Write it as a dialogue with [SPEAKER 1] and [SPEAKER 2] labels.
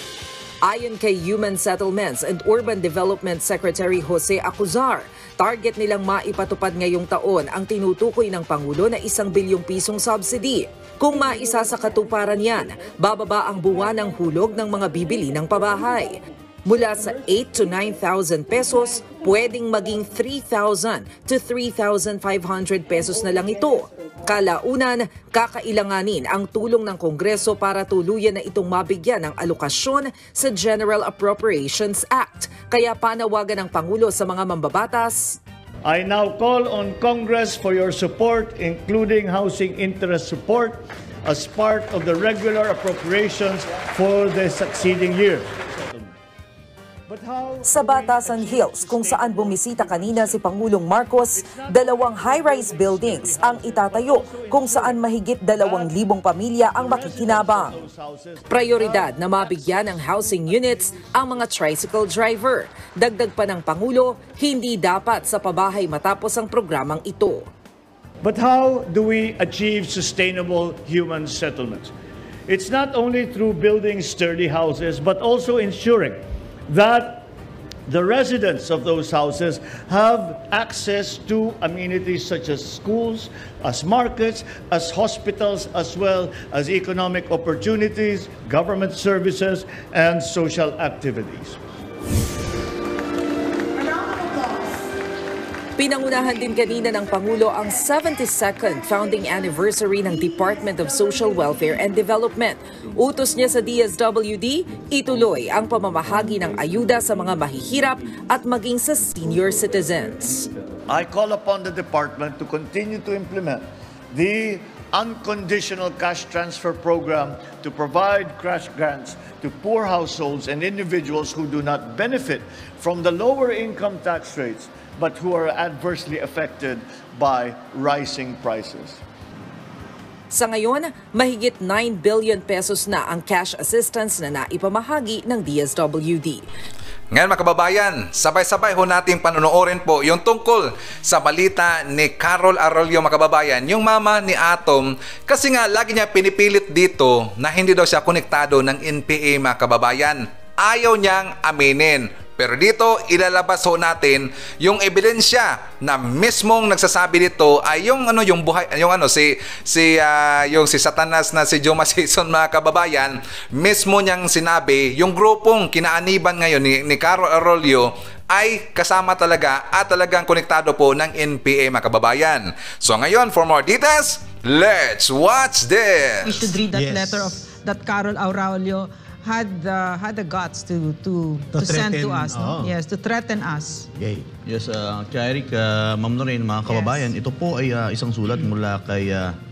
[SPEAKER 1] Ayon kay Human Settlements and Urban Development Secretary Jose Acuzar, target nilang maipatupad ngayong taon ang tinutukoy ng Pangulo na isang bilyong pisong subsidy. Kung maisa sa katuparan yan, bababa ang buwan ng hulog ng mga bibili ng pabahay. Mula sa 8 to 9,000 pesos, pwedeng maging 3,000 to 3,500 pesos na lang ito. Kalaunan, kakailanganin ang tulong ng Kongreso para tuluyan na itong mabigyan ng alokasyon sa General Appropriations Act. Kaya panawagan ng Pangulo sa mga mambabatas,
[SPEAKER 2] I now call on Congress for your support, including housing interest support, as part of the regular appropriations for the succeeding year.
[SPEAKER 1] Sa Batasan Hills, kung saan bumisita kanina si Pangulong Marcos, dalawang high-rise buildings ang itatayo kung saan mahigit dalawang libong pamilya ang makikinabang. Prioridad na mabigyan ng housing units ang mga tricycle driver. Dagdag pa ng Pangulo, hindi dapat sa pabahay matapos ang programang ito.
[SPEAKER 2] But how do we achieve sustainable human settlements? It's not only through building sturdy houses, but also ensuring that the residents of those houses have access to amenities such as schools, as markets, as hospitals, as well as economic opportunities, government services, and social activities.
[SPEAKER 1] Pinangunahan din kanina ng Pangulo ang 72nd founding anniversary ng Department of Social Welfare and Development. Utos niya sa DSWD, ituloy ang pamamahagi ng ayuda sa mga mahihirap at maging sa senior citizens.
[SPEAKER 2] I call upon the department to continue to implement the unconditional cash transfer program to provide cash grants to poor households and individuals who do not benefit from the lower income tax rates but who are adversely affected by rising prices.
[SPEAKER 1] Sa ngayon, mahigit 9 billion pesos na ang cash assistance na naipamahagi ng DSWD.
[SPEAKER 3] Ngayon mga kababayan, sabay-sabay ho nating panonoorin po yung tungkol sa balita ni Carol Arroyo mga kababayan, yung mama ni Atom, kasi nga lagi niya pinipilit dito na hindi daw siya konektado ng NPA mga kababayan. Ayaw niyang aminin. Pero dito, ilalabas ho natin yung ebidensya na mismong nagsasabi dito ay yung ano yung buhay yung ano si si ah, yung si Satanas na si Joma Season mga kababayan mismo niyang sinabi yung grupong kinaaniban ngayon ni, ni Carol Arroyo ay kasama talaga at talagang konektado po ng NPA mga kababayan. So ngayon, for more details, let's watch
[SPEAKER 4] we
[SPEAKER 3] this!
[SPEAKER 4] should read that
[SPEAKER 5] Yes.
[SPEAKER 4] letter of that Carol Aurelio had the had the guts to to to,
[SPEAKER 5] To
[SPEAKER 4] send to us no?
[SPEAKER 5] oo.
[SPEAKER 4] yes to threaten us
[SPEAKER 5] Yay.
[SPEAKER 6] Yes, uh, Kaya Eric, uh, Ma'am Lorraine, mga kababayan, ito po ay uh, isang sulat mula kay uh,